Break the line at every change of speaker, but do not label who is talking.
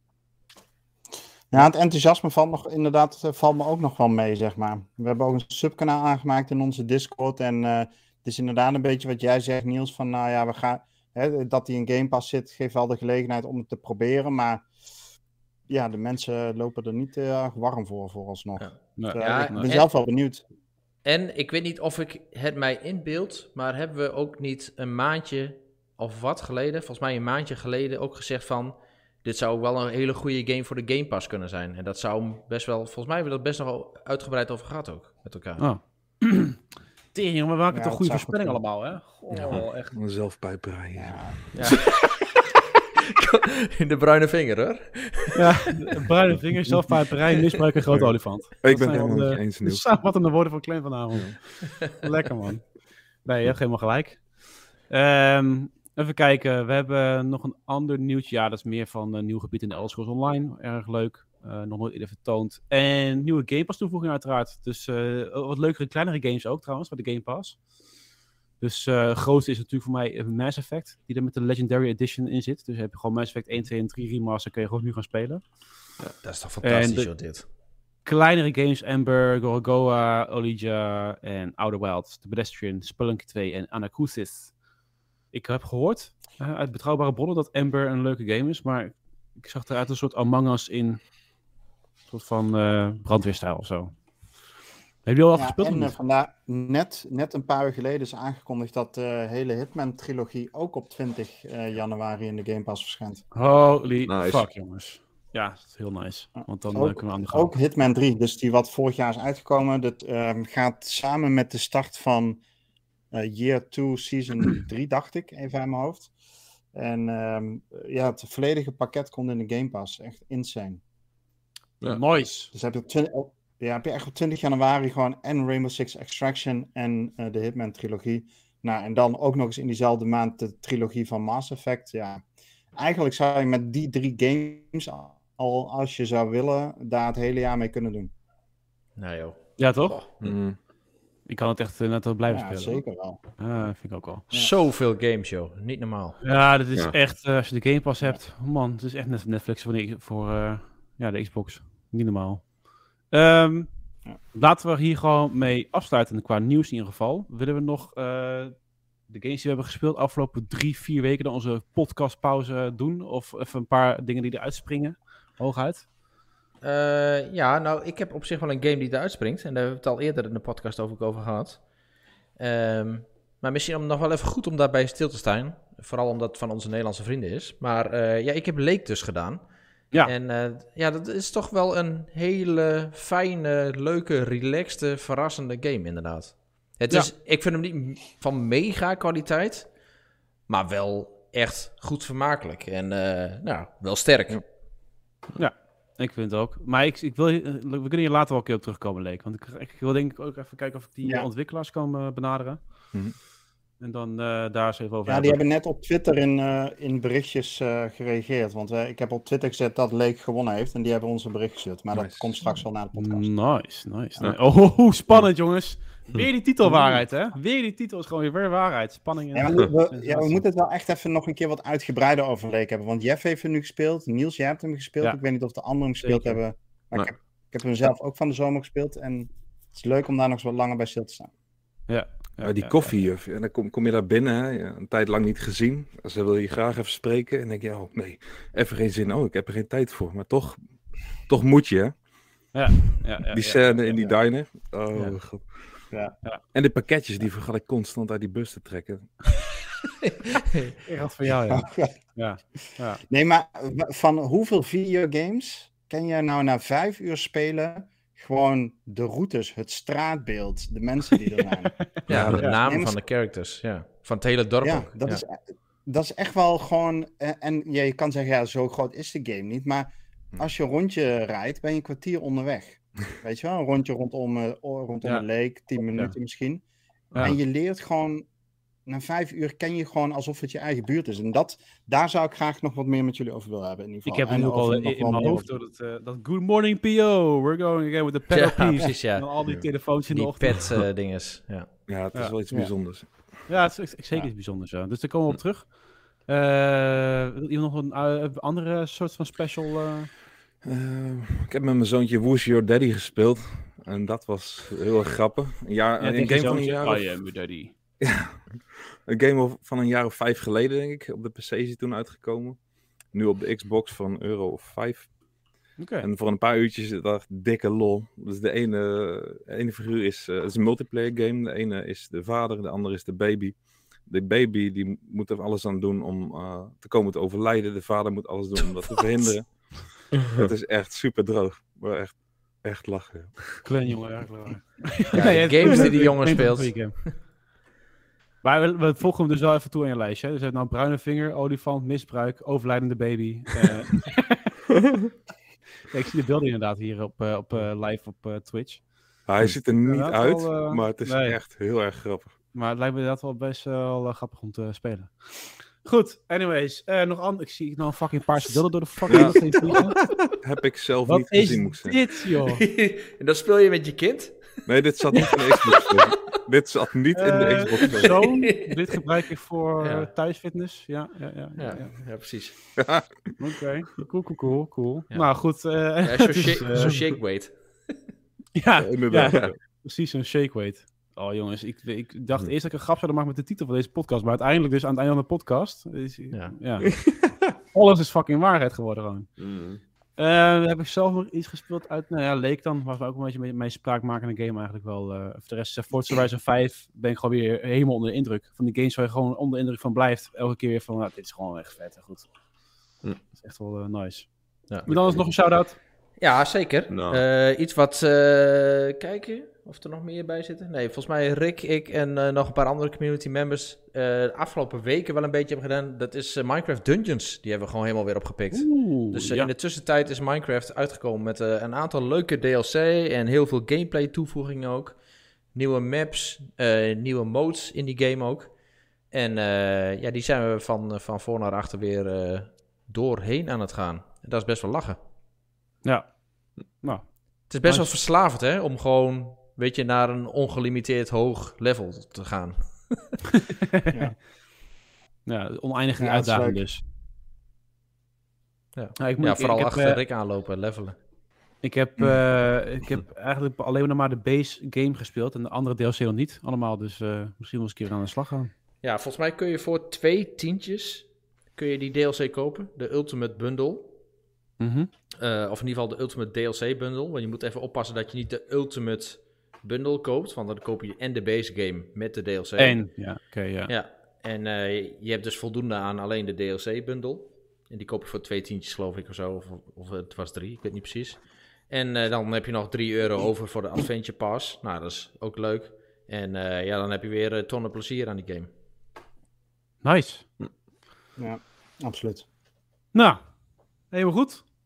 ja, het enthousiasme valt nog inderdaad eh, valt me ook nog wel mee, zeg maar. We hebben ook een subkanaal aangemaakt in onze Discord. En eh, het is inderdaad een beetje wat jij zegt, Niels. Van nou ja, we gaan, hè, dat die in Game Pass zit, geeft wel de gelegenheid om het te proberen. Maar ja, de mensen lopen er niet warm voor, vooralsnog.
Ja.
Nee,
Dus, eh,
Ja,
ik ben
en-
zelf wel benieuwd.
En ik weet niet of ik het mij inbeeld, maar hebben we ook niet een maandje of wat geleden, volgens mij een maandje geleden, ook gezegd van... Dit zou wel een hele goede game voor de Game Pass kunnen zijn. En dat zou best wel, volgens mij hebben we dat best nog wel uitgebreid over gehad ook, met elkaar.
Oh. Tering, jongen, we maken
Ja,
toch goede
goed
allemaal, hè? Goh, echt.
Een zelfpijperij.
Ja.
Ja. In de bruine vinger, hoor.
Ja, bruine vingers, zelfpijperij, misbruik en grote olifant.
Ik ben het helemaal
wel
met
de-
je eens,
de
Niels.
samenvattende woorden van Clem vanavond. Lekker, man. Nee, je hebt helemaal gelijk. Ehm, even kijken, we hebben nog een ander nieuwtje. Ja, dat is meer van een nieuw gebied in de Online. Erg leuk. Eh, nog nooit eerder vertoond. En nieuwe Game Pass toevoeging uiteraard. Dus eh, wat leukere, kleinere games ook trouwens, bij de Game Pass. Dus het grootste is natuurlijk voor mij eh, Mass Effect, die er met de Legendary Edition in zit. Dus heb je gewoon Mass Effect 1, 2 en 3 remaster, kun je gewoon nu gaan spelen.
Dat is toch fantastisch,
de-
joh, dit.
kleinere games, Ember, Gorogoa, Olija en Outer Wilds, The Pedestrian, Spelunky 2 en Anacrusis. Ik heb gehoord eh, uit betrouwbare bronnen dat Ember een leuke game is, maar ik zag eruit een soort Among Us in een soort van eh brandweerstijl of zo. Heb je al
Ja,
gespeeld?
en eh,
niet?
vandaar, net, net een paar uur geleden is aangekondigd dat de hele Hitman-trilogie ook op 20 eh, januari in de Game Pass verschijnt.
Holy
Nice.
fuck, jongens. Ja, dat is heel nice. Want dan eh,
Ook-
kunnen we aan de gang.
Ook Hitman 3, dus die wat vorig jaar is uitgekomen, dat ehm, gaat samen met de start van eh, Year 2 Season 3, dacht ik, even aan mijn hoofd. En ehm, ja, het volledige pakket komt in de Game Pass. Echt insane.
Ja.
Nice.
Dus heb je, op 20 op- ja, heb je echt op 20 januari gewoon en Rainbow Six Extraction en eh, de Hitman trilogie. Nou, en dan ook nog eens in diezelfde maand de trilogie van Mass Effect. Ja, eigenlijk zou je met die drie games al, als je zou willen, daar het hele jaar mee kunnen doen.
Nou joh.
Ja, toch?
Mm.
Ik kan het echt eh, net wel blijven
Ja,
spelen.
zeker wel.
Ja, vind ik ook wel.
Ja.
Zoveel games, joh. Niet normaal.
Ja, dit is
Ja.
echt, eh, als je de Game Pass hebt, oh man, het is echt net Netflix voor, de, voor eh, ja, de Xbox. Niet normaal. Ehm. Laten we hier gewoon mee afsluiten qua nieuws in ieder geval. Willen we nog eh, de games die we hebben gespeeld afgelopen drie, vier weken dan onze podcastpauze doen? Of even een paar dingen die eruit springen, hooguit?
Eh, ja, nou, ik heb op zich wel een game die eruit springt. En daar hebben we het al eerder in de podcast over, over gehad. Ehm, maar misschien om nog wel even goed om daarbij stil te staan. Vooral omdat het van onze Nederlandse vrienden is. Maar eh, ja, ik heb Lake dus gedaan.
Ja.
En eh, ja, dat is toch wel een hele fijne, leuke, relaxte, verrassende game inderdaad. Het
Ja.
is, ik vind hem niet van mega kwaliteit. Maar wel echt goed vermakelijk. En eh, nou, wel sterk.
Ik vind het ook. Maar ik, ik wil, eh, we kunnen hier later wel een keer op terugkomen, Leek. Want ik, ik wil denk ik ook even kijken of ik die
Ja.
ontwikkelaars kan benaderen.
Mhm.
En dan eh, daar eens even over
Ja, die
hebben.
net op Twitter in, eh, in berichtjes eh, gereageerd. Want eh, ik heb op Twitter gezet dat Leek gewonnen heeft. En die hebben ons een bericht gestuurd. Maar dat komt straks wel na de podcast.
Nice, nice. Oh, spannend jongens. Weer die titelwaarheid, hè? Weer die titel is gewoon weer weer waarheid. Spanning en
Ja, we, ja, we moeten het wel echt even nog een keer wat uitgebreider over Leek hebben. Want Jeff heeft hem nu gespeeld. Niels, jij hebt hem gespeeld.
Ja.
Ik weet niet of de anderen hem gespeeld
Zeker.
hebben. Maar ik, heb, ik heb hem zelf ook van de zomer gespeeld. En het is leuk om daar nog eens wat langer bij stil te staan.
Ja,
Ja, die
ja,
koffie, of- en dan kom, kom je daar binnen, hè, een tijd lang niet gezien. Ze wil je graag even spreken. En denk je, oh nee, even geen zin. Oh, ik heb er geen tijd voor. Maar toch, toch moet je, hè.
Ja, ja, ja,
Die
ja.
scène in die diner. Oh,
Ja.
god.
Ja.
Ja.
En de pakketjes, die vergat ik constant uit die bus te trekken.
Ik had van jou, ja. ja. ja.
Nee, maar van hoeveel videogames ken jij nou na vijf uur spelen gewoon de routes, het straatbeeld, de mensen die er zijn?
Ja, de
Ja.
namen van de characters. Ja. Van het hele dorp
ja, dat,
ja.
Is, e- dat is echt wel gewoon. eh, En ja, je kan zeggen, ja, zo groot is de game niet. Maar
Hm.
als je een rondje rijdt, ben je een kwartier onderweg. Weet je wel, een rondje rondom, eh, rondom
Ja.
een leek, tien minuten misschien.
Ja.
En je leert gewoon, na vijf uur ken je gewoon alsof het je eigen buurt is. En dat, daar zou ik graag nog wat meer met jullie over willen hebben. In ieder
Ik
geval.
heb nu ook al in, mijn hoofd door het, eh, dat Good morning PO, we're going again with the pedal
Ja, precies, ja.
En dan al die
Ja.
telefoons in de
Die pet eh, dinges. Ja.
Ja, het is
Ja.
wel iets bijzonders.
Ja, het is zeker
Ja.
iets bijzonders, ja. Dus daar komen we op terug. Eh wil iemand nog een andere soort van special... eh,
Eh, ik heb met mijn zoontje Who's Your Daddy gespeeld. En dat was heel erg grappig. Een, jaar,
ja,
een, game van een, jaar
I am your daddy.
een game of- van een jaar of vijf geleden, denk ik. Op de PC is die toen uitgekomen. Nu op de Xbox voor een euro of vijf.
Oké.
En voor een paar uurtjes is dat dikke lol. Dus de ene, ene figuur is, eh, het is een multiplayer game. De ene is de vader, de andere is de baby. De baby die moet er alles aan doen om eh, te komen te overlijden. De vader moet alles doen om dat te verhinderen. Het is echt super droog. Maar echt, echt lachen.
Klein jongen, erg leuk.
Ja, de games die die jongen speelt.
Maar we, we volgen hem dus wel even toe aan je lijstje. hè. Dus je hebt nou bruine vinger, olifant, misbruik, overlijdende baby. eh. Ja, ik zie de beelden inderdaad hier op, eh, op eh, live op eh, Twitch.
Hij ziet er niet uit,
wel,
maar het is
nee.
echt heel erg grappig.
Maar het lijkt me inderdaad wel best wel grappig om te spelen. Goed, anyways. eh, nog an- ik zie nou een fucking paarse beelden door de fucking
Ja. Heb ik zelf
Wat
niet gezien, moet ik zeggen.
dit, joh?
en dat speel je met je kind?
Nee, dit zat niet in de Xbox. dit zat niet in de
Eh,
Xbox.
Zo'n, dit gebruik ik voor
Ja.
eh, thuisfitness. Ja, ja, ja. ja,
Ja,
ja.
ja precies.
Oké, cool, cool, cool, cool.
Ja.
Nou goed. eh,
Ja, zo
is,
shake, zo shake weight.
Ja,
Ja, inderdaad.
ja, precies een shake weight. Oh jongens, ik, ik dacht
Hm.
eerst dat ik een grap zou maken met de titel van deze podcast, maar uiteindelijk dus aan het einde van de podcast is,
Ja.
ja. alles is fucking waarheid geworden gewoon.
Mm.
Eh, heb ik zelf nog iets gespeeld uit, nou ja, Leek dan, was ook een beetje mijn, mijn spraakmakende game eigenlijk wel. eh voor de rest, uh, Forza Horizon 5 ben ik gewoon weer helemaal onder de indruk. Van die games waar je gewoon onder de indruk van blijft. Elke keer weer van, nou, dit is gewoon echt vet en goed.
Hm.
Dat is echt wel eh, nice.
Ja.
Maar dan is nog een shout-out.
Ja, zeker.
Nou.
Eh, iets wat... eh, kijken of er nog meer bij zitten. Nee, volgens mij Rick, ik en eh, nog een paar andere community members... eh, de afgelopen weken wel een beetje hebben gedaan. Dat is eh, Minecraft Dungeons. Die hebben we gewoon helemaal weer opgepikt.
Oeh,
Dus
ja.
in de tussentijd is Minecraft uitgekomen met een aantal leuke DLC en heel veel gameplay toevoegingen ook. Nieuwe maps, nieuwe modes in die game ook. En ja, die zijn we van, van voor naar achter weer doorheen aan het gaan. En dat is best wel lachen.
Ja. Nou,
Het is best
Nice.
wel verslavend hè, om gewoon, weet je, naar een ongelimiteerd hoog level te gaan.
ja, oneindige
Ja,
uitdaging dus.
Ja.
Ik moet,
Ja, vooral
ik,
achter
eh,
Rick aanlopen, levelen.
Ik heb, eh, ik heb eigenlijk alleen nog maar de base game gespeeld en de andere DLC nog niet allemaal. Dus eh, misschien wel eens een keer aan de slag gaan.
Ja, volgens mij kun je voor twee tientjes kun je die DLC kopen. De Ultimate Bundle.
Mhm.
Eh, of in ieder geval de Ultimate DLC bundle. Want je moet even oppassen dat je niet de Ultimate bundle koopt. Want dan koop je en de base game met de DLC.
Eén, ja, oké, ja.
Ja, en eh, je hebt dus voldoende aan alleen de DLC bundle. En die koop je voor twee tientjes geloof ik of zo. Of, of het was drie, ik weet niet precies. En eh, dan heb je nog 3 euro over voor de Adventure Pass. Nou, dat is ook leuk. En eh, ja, dan heb je weer tonnen plezier aan die game.
Nice.
Ja, absoluut.
Nou, helemaal goed.